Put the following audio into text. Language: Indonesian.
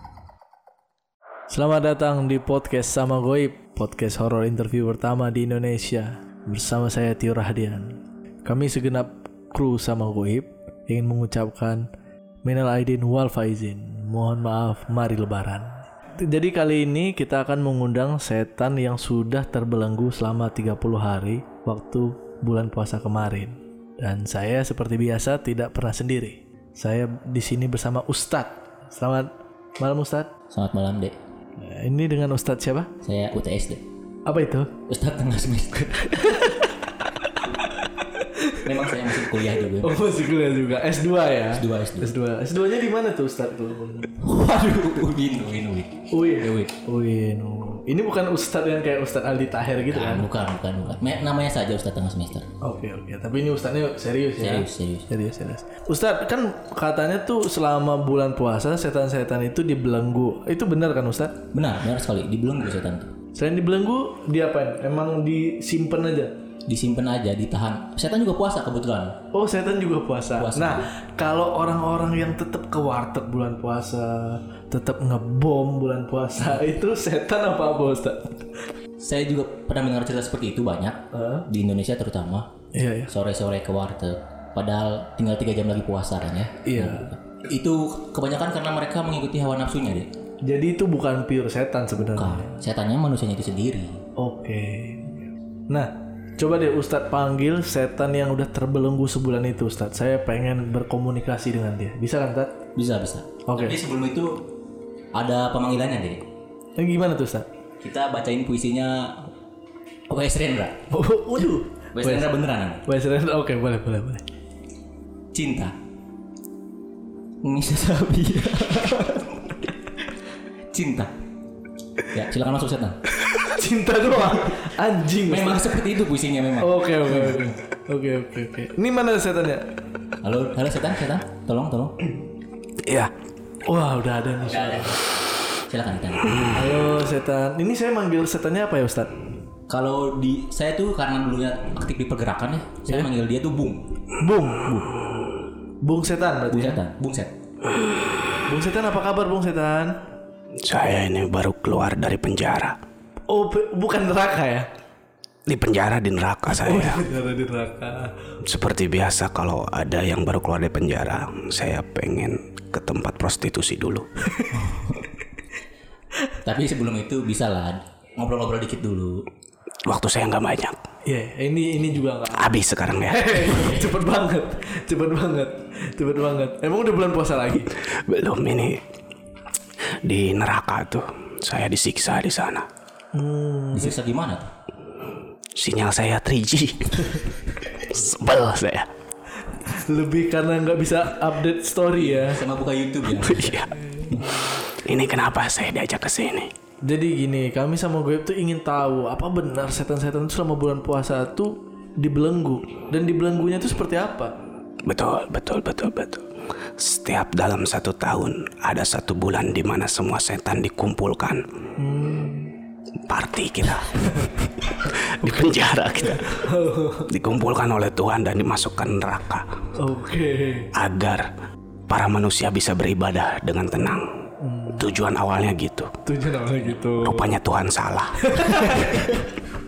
Selamat datang di podcast Sama Goib, podcast horor interview pertama di Indonesia. Bersama saya Tio Rahadian. Kami segenap kru Sama Goib ingin mengucapkan minal aidin wal faizin. Mohon maaf, mari lebaran. Jadi kali ini kita akan mengundang setan yang sudah terbelenggu selama 30 hari waktu bulan puasa kemarin. Dan saya seperti biasa tidak pernah sendiri. Saya di sini bersama Ustadz. Selamat malam Ustadz. Selamat malam, Dek. Nah, Ini dengan Ustadz siapa? Saya UTS, Dek. Apa itu? Ustadz tengah semester. Memang saya masih kuliah juga. Oh masih kuliah juga S2 ya? S2, S2. S2 S2 nya di mana tuh Ustadz tuh? Waduh, Udin, Udin, Udin. UIN Dewi. UIN Ini bukan Ustadz yang kayak Ustadz Aldi Tahir gitu Ah, kan? bukan, bukan, bukan. Me- namanya saja Ustadz tengah semester. Oke oke Tapi ini Ustadznya serius ya? Serius, serius. Serius serius Ustadz kan katanya tuh selama bulan puasa setan-setan itu dibelenggu Itu benar kan Ustadz? Benar, benar sekali. Dibelenggu setan tuh. Selain dibelenggu diapain? Emang disimpan aja? Disimpan aja, ditahan. Setan juga puasa kebetulan. Oh setan juga puasa. Puasa. Nah kalau orang-orang yang tetap ke warteg bulan puasa, tetap ngebom bulan puasa, itu setan apa apa Ustaz? Saya juga pernah mendengar cerita seperti itu banyak di Indonesia terutama Iya ya. sore-sore ke warteg. Padahal tinggal tiga jam lagi puasa kan ya. Iya. Itu kebanyakan karena mereka mengikuti hawa nafsunya, Dek. Jadi itu bukan pure setan sebenarnya. Bukan. Setannya manusianya itu sendiri. Oke. Nah coba deh Ustadz panggil setan yang udah terbelenggu sebulan itu Ustadz. Saya pengen berkomunikasi dengan dia. Bisa kan Ustadz? Bisa, bisa. Oke. Tapi sebelum itu ada pemanggilannya deh. Eh, gimana tuh Ustadz? Kita bacain puisinya Wes Rendra. Waduh. Wes Rendra beneran. ini. Wes, Oke boleh boleh boleh. Cinta. Ngisi sapi. Cinta. Ya, silakan masuk setan. Cinta doang. Anjing. Memang seperti itu puisinya memang. Oke oke oke oke oke oke. Ini mana setannya? Halo, halo setan, setan. Tolong, tolong. Iya. Wah udah ada nih. suara. Silakan setan. Halo setan. Ini saya manggil setannya apa ya Ustad? Kalau di saya tuh karena dulunya aktif di pergerakan ya, saya manggil dia tuh Bung. Bung. Bung. Bung setan berarti. ya? Bung setan, Bung set. Bung setan apa kabar Bung setan? Saya ini baru keluar dari penjara. Oh pe- bukan neraka ya? Di penjara di neraka saya. Penjara di neraka. Seperti biasa kalau ada yang baru keluar dari penjara, saya pengen ke tempat prostitusi dulu. Tapi sebelum itu bisa lah ngobrol-ngobrol dikit dulu. Waktu saya nggak banyak. Iya ini ini juga nggak. Habis sekarang ya. cepet banget, cepet banget, cepet banget. Emang udah bulan puasa lagi? Belum ini di neraka tuh. Saya disiksa di sana. Disiksa gimana tuh? Sinyal saya 3G. Sebel saya. Lebih karena nggak bisa update story ya. Sama buka YouTube ya. Iya. Ini kenapa saya diajak ke sini? Jadi gini, kami sama gue tuh ingin tahu apa benar setan-setan itu selama bulan puasa tuh dibelenggu dan dibelenggunya itu seperti apa? Betul, betul, betul, betul. Setiap dalam satu tahun ada satu bulan di mana semua setan dikumpulkan. Party kita di penjara kita dikumpulkan oleh Tuhan dan dimasukkan neraka Oke. agar para manusia bisa beribadah dengan tenang. Tujuan awalnya gitu. Tujuan awalnya gitu. Rupanya Tuhan salah.